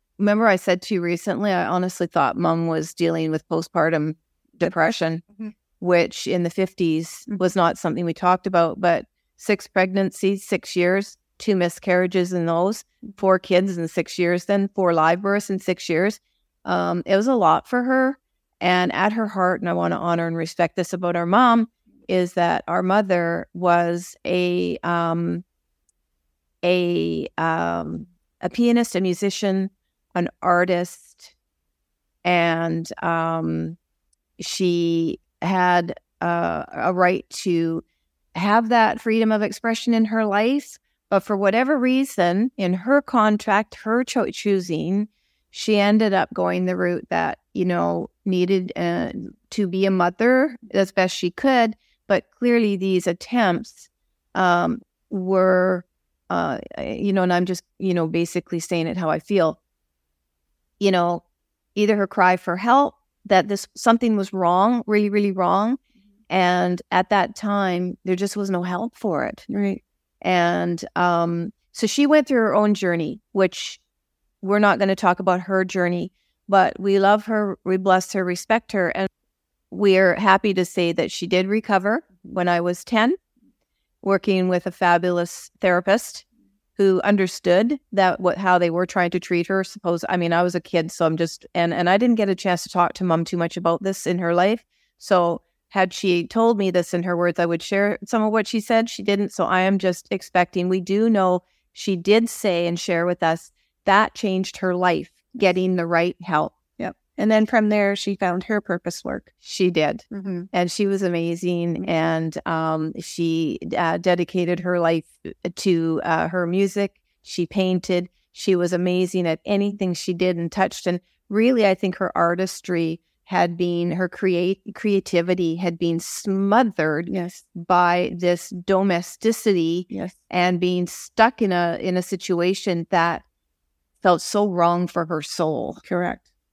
remember I said to you recently, I honestly thought mom was dealing with postpartum depression, Mhm. Which in the 50s Mhm. was not something we talked about, but six pregnancies, six years, two miscarriages in those, four kids in six years, then four live births in six years. Um, it was a lot for her. And at her heart, and I want to honor and respect this about our mom, is that our mother was a um, a um, a pianist, a musician, an artist, and um, she had uh, a right to have that freedom of expression in her life. But for whatever reason, in her contract, her cho- choosing, she ended up going the route that you know needed uh, to be a mother as best she could. But clearly, these attempts um, were, uh, you know, and I'm just, you know, basically saying it how I feel. You know, either her cry for help that this something was wrong, really, really wrong, and at that time there just was no help for it. Right. And um, so she went through her own journey, which we're not going to talk about her journey, but we love her, we bless her, respect her, and we're happy to say that she did recover when I was 10, working with a fabulous therapist who understood that what how they were trying to treat her. Suppose I mean I was a kid, so I'm just and and I didn't get a chance to talk to mom too much about this in her life. So had she told me this in her words, I would share some of what she said. She didn't, so I am just expecting. We do know she did say and share with us that changed her life, getting the right help. And then from there, she found her purpose work. She did. Mm-hmm. And she was amazing. Mhm. And um, she uh, dedicated her life to uh, her music. She painted. She was amazing at anything she did and touched. And really, I think her artistry had been, her create creativity had been smothered Yes. by this domesticity Yes. and being stuck in a in a situation that felt so wrong for her soul. Correct.